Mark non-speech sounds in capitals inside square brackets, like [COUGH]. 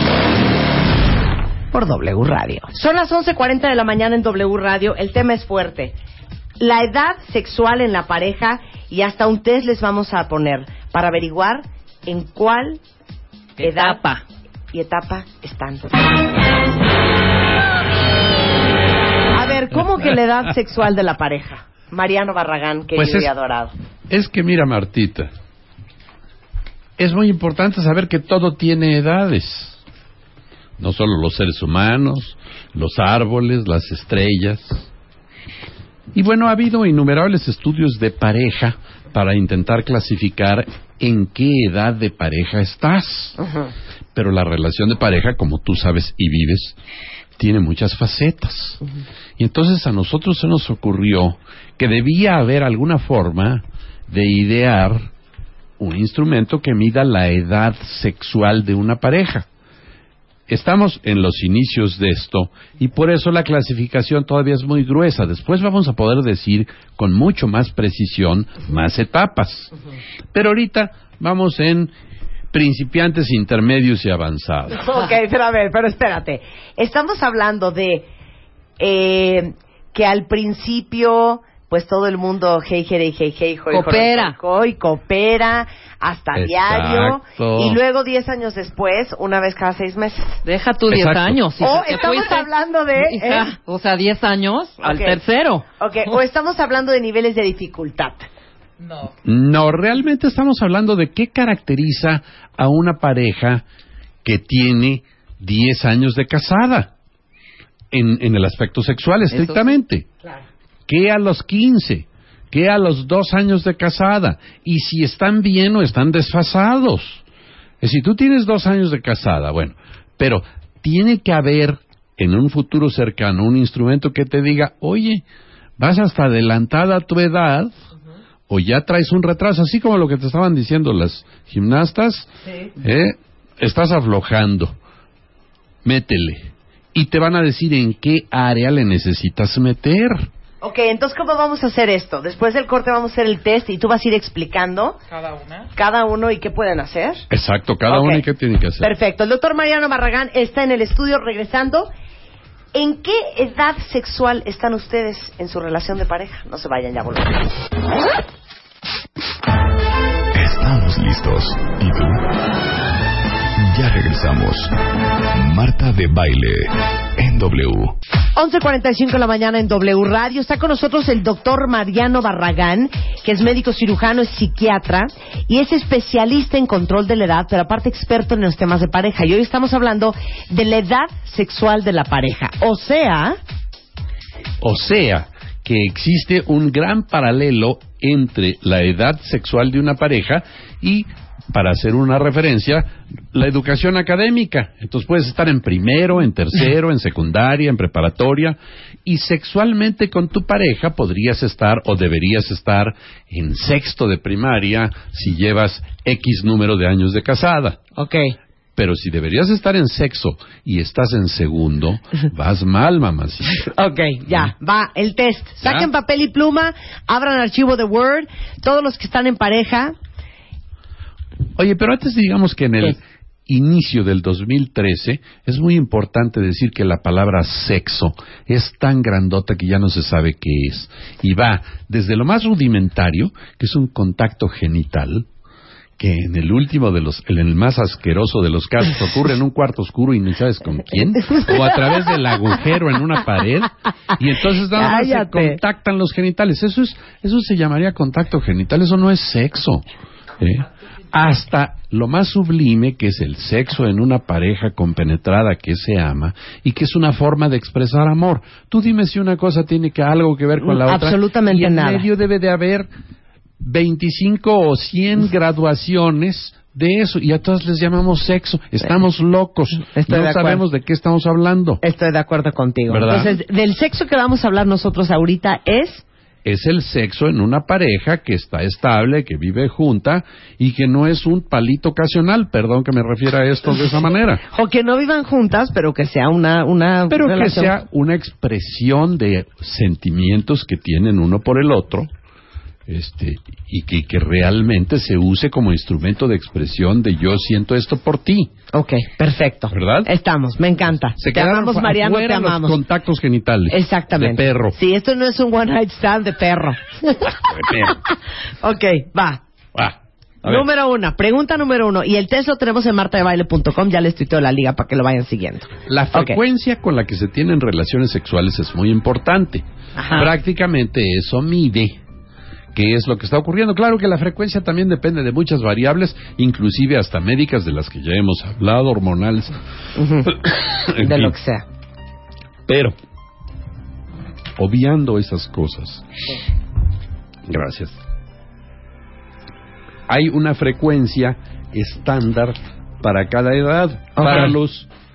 Por W Radio. Son las 11.40 de la mañana en W Radio. El tema es fuerte. La edad sexual en la pareja y hasta un test les vamos a poner para averiguar en cuál edad Etapa. y etapa están. A ver, ¿cómo que la edad sexual de la pareja? Mariano Barragán, querido Pues es- y adorado. Es que mira, Martita, es muy importante saber que todo tiene edades. No solo los seres humanos, los árboles, las estrellas. Y bueno, ha habido innumerables estudios de pareja para intentar clasificar en qué edad de pareja estás. Pero la relación de pareja, como tú sabes y vives, tiene muchas facetas. Y entonces a nosotros se nos ocurrió que debía haber alguna forma de idear un instrumento que mida la edad sexual de una pareja. Estamos en los inicios de esto y por eso la clasificación todavía es muy gruesa. Después vamos a poder decir con mucho más precisión más etapas. Pero ahorita vamos en principiantes, intermedios y avanzados. [LAUGHS] Ok, pero a ver, pero espérate. Estamos hablando de eh, que al principio, pues todo el mundo, hey, hey, hey, hey, hoy, Coopera. hoy, hoy, coopera, hasta diario. Exacto. Y luego, 10 años después, una vez cada seis meses. Deja tú 10 Exacto. años. o hija, que Oh, estamos fuiste- hablando de. [LAUGHS] hija, ¿eh? O sea, 10 años al Ok. tercero. Ok, o estamos hablando de niveles de dificultad. No, realmente estamos hablando de qué caracteriza a una pareja que tiene 10 años de casada en, en el aspecto sexual, sí. estrictamente. Claro. que a los 15, que a los dos años de casada, y si están bien o están desfasados. Es decir, tú tienes dos años de casada, bueno, pero tiene que haber en un futuro cercano un instrumento que te diga, oye, vas hasta adelantada a tu edad. O ya traes un retraso, así como lo que te estaban diciendo las gimnastas, ¿eh? estás aflojando, métele. Y te van a decir en qué área le necesitas meter. Ok, entonces, ¿cómo vamos a hacer esto? Después del corte vamos a hacer el test y tú vas a ir explicando Cada una. cada uno y qué pueden hacer. Exacto, cada Ok. uno y qué tiene que hacer. Perfecto. El doctor Mariano Barragán está en el estudio regresando. ¿En qué edad sexual están ustedes en su relación de pareja? No se vayan, ya volvemos. Estamos listos. ¿Y tú? Ya regresamos. Marta de Baile en W. 11.45 de la mañana en W Radio. Está con nosotros el doctor Mariano Barragán, que es médico cirujano, es psiquiatra y es especialista en control de la edad, pero aparte experto en los temas de pareja. Y hoy estamos hablando de la edad sexual de la pareja. O sea, O sea, que existe un gran paralelo entre la edad sexual de una pareja y, para hacer una referencia, la educación académica. Entonces puedes estar en primero, en tercero, en secundaria, en preparatoria, y sexualmente con tu pareja podrías estar o deberías estar en sexto de primaria si llevas X número de años de casada. Ok. Pero si deberías estar en sexo y estás en segundo, vas mal, mamacita. Ok, ya, va, el test. ¿Ya? Saquen papel y pluma, abran archivo de Word, todos los que están en pareja. Oye, pero antes digamos que en el inicio del 2013 es muy importante decir que la palabra sexo es tan grandota que ya no se sabe qué es. Y va desde lo más rudimentario, que es un contacto genital, que en el último de los, en el más asqueroso de los casos ocurre en un cuarto oscuro y ni sabes con quién, o a través del agujero en una pared, y entonces nada más se Cállate. contactan los genitales. Eso es, eso se llamaría contacto genital, eso no es sexo. ¿eh? Hasta lo más sublime que es el sexo en una pareja compenetrada que se ama y que es una forma de expresar amor. Tú dime si una cosa tiene que algo que ver con la otra. Mm, Absolutamente y en nada. medio debe de haber 25 o 100 graduaciones de eso y a todas les llamamos sexo. Estamos locos. Estoy de no acuerdo. Eh. sabemos de qué estamos hablando. Estoy de acuerdo contigo. ¿Verdad? Entonces, del sexo que vamos a hablar nosotros ahorita es... Es el sexo en una pareja que está estable, que vive junta y que no es un palito ocasional. Perdón que me refiera a esto de esa manera. [LAUGHS] O que no vivan juntas, pero que sea una, una Pero que relación. sea una expresión de sentimientos que tienen uno por el otro este, y que, que realmente se use como instrumento de expresión de yo siento esto por ti. Ok, perfecto. ¿Verdad? Estamos, me encanta. Se te quedaron amamos, fu- Mariano, afuera te los amamos. contactos genitales. Exactamente. De perro. Sí, esto no es un one night stand de perro. De perro. ok, va. Ah, a ver. Número uno, pregunta número uno. Y el test lo tenemos en martadebaile.com, ya les tuiteo la liga para que lo vayan siguiendo. [LAUGHS] La Ok. frecuencia con la que se tienen relaciones sexuales es muy importante. Ajá. Prácticamente eso mide qué es lo que está ocurriendo. Claro que la frecuencia también depende de muchas variables, inclusive hasta médicas de las que ya hemos hablado, hormonales. Ujú. [COUGHS] En De fin. lo que sea. Pero, obviando esas cosas, gracias, hay una frecuencia estándar para cada edad, para los